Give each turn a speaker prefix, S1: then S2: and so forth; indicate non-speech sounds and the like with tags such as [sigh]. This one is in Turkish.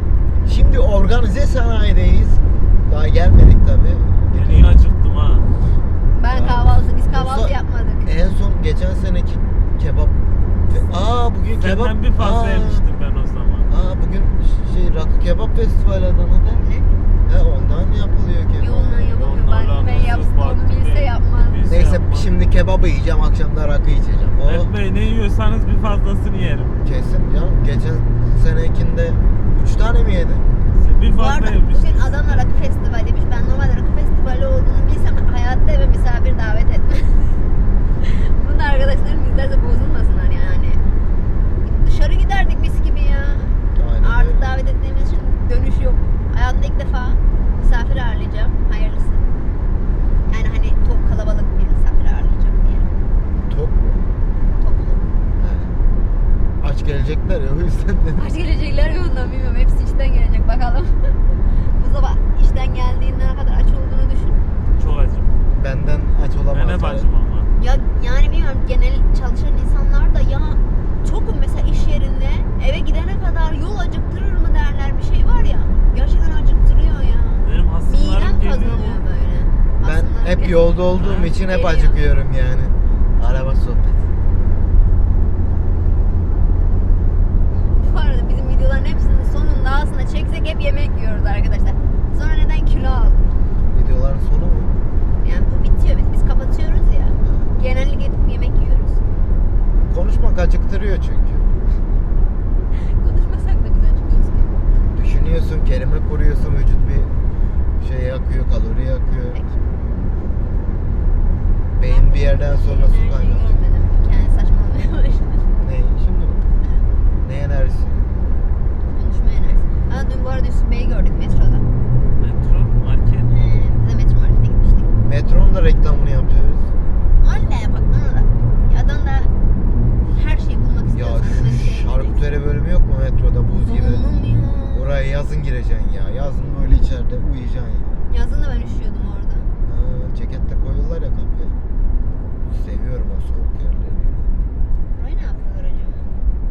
S1: Şimdi organize sanayideyiz. Daha gelmedik tabi.
S2: Beni iyi acıktım ha.
S3: Ben
S1: Ya.
S3: kahvaltı, biz kahvaltı
S1: Yoksa-
S3: yapmadık.
S2: E,
S1: En son geçen seneki kebap. fe- Aa bugün kebap.
S2: Senden bir fazla
S1: Aa,
S2: yemiştim ben o zaman.
S1: Aa bugün ş- şey rakı kebap festivali Adana'da.
S3: Ne?
S1: He ondan yapılıyor kebap.
S3: Yoluna yapamıyor.
S2: Ondan
S3: Ben
S2: alakası
S3: ben
S2: yok,
S3: yapsam
S2: baktı
S3: bilse
S2: değil.
S3: yapmaz.
S2: Bilse
S1: Neyse
S2: yapmaz.
S1: şimdi kebabı yiyeceğim akşam da rakı içeceğim. O
S2: Mert Bey ne yiyorsanız bir fazlasını yerim.
S1: kesin ya. Geçen senekinde 3 tane mi yedin?
S2: Siz Bir
S3: Bu
S2: fazla
S3: arada
S2: yemiştim.
S3: bugün Adana Rakı Festivali'ymiş. Ben normalde Rakı Festivali olduğunu bilsem hayatta eve misafir davet etmem. [laughs] Bunu da arkadaşlarım izlerse bozulmasınlar yani. Dışarı giderdik mis gibi ya.
S1: Aynen
S3: Artık
S1: öyle.
S3: davet ettiğimiz için dönüş yok. Hayatımda ilk defa misafir ağırlayacağım. Hayırlısı. Yani hani top kalabalık bir misafir ağırlayacağım diye.
S1: Tok mu?
S3: Toplu.
S1: He. Aç gelecekler ya o yüzden de.
S3: Kaç gelecekler mi ondan bilmiyorum. Hepsi işten gelecek bakalım. [laughs] Bu sabah işten geldiğinden kadar aç olduğunu düşün.
S2: Çok acım.
S1: [laughs] Benden aç
S2: Ben
S1: olamaz.
S2: hep acım ama.
S3: Ya yani bilmiyorum genel çalışan insanlar da ya çok mesela iş yerinde eve gidene kadar yol acıktırır mı derler bir şey var ya. Gerçekten acıktırıyor ya.
S2: Benim hasımlarım
S3: Midem
S2: geliyor mu?
S3: kazanıyor böyle.
S1: Ben
S3: Aslında
S1: hep
S3: ge-
S1: yolda olduğum
S2: Ha,
S1: için hep
S3: geliyor.
S1: acıkıyorum yani. Araba sohbeti.
S3: [laughs] Bu arada bizim videoların hepsinin sonunda aslında çeksek hep yemek yiyoruz arkadaşlar. Sonra neden kilo aldım?
S1: Videoların sonu mu?
S3: Yani bu bitiyor biz, biz kapatıyoruz ya. Genellikle hep yemek yiyoruz.
S1: Konuşmak acıktırıyor çünkü.
S3: Konuşmasak da biz acıkıyoruz.
S1: Düşünüyorsun, kelime kuruyorsun, vücut bir şey yakıyor, kalori yakıyor.
S3: Peki.
S1: Beyin bir yerden sonra su
S3: Enerjiyi
S1: kaynatıyor.
S3: görmedim. Yani saçmalamaya başladım.
S1: Ne? Şimdi mi? Ne enerjisi?
S3: Konuşma enerjisi. Ha dün bu arada Yusuf Bey'i gördük metroda.
S2: Metro, market.
S3: Ee, biz de metro markete gitmiştik.
S1: Metronun da reklamını yapıyoruz.
S3: Anne bak bana da. Ya Adana'da her şeyi bulmak
S1: Ya
S3: istiyorsan şey
S1: şu şarküteri bölümü yok mu metroda buz gibi?
S3: gibi.
S1: Oraya yazın gireceksin ya. Yazın böyle içeride uyuyacaksın ya.
S3: Yazın da ben üşüyordum orada.
S1: Ha, ceket de koyuyorlar ya kapıya. Seviyorum o soğuk yerleri.
S3: Orayı ne yapıyorlar acaba?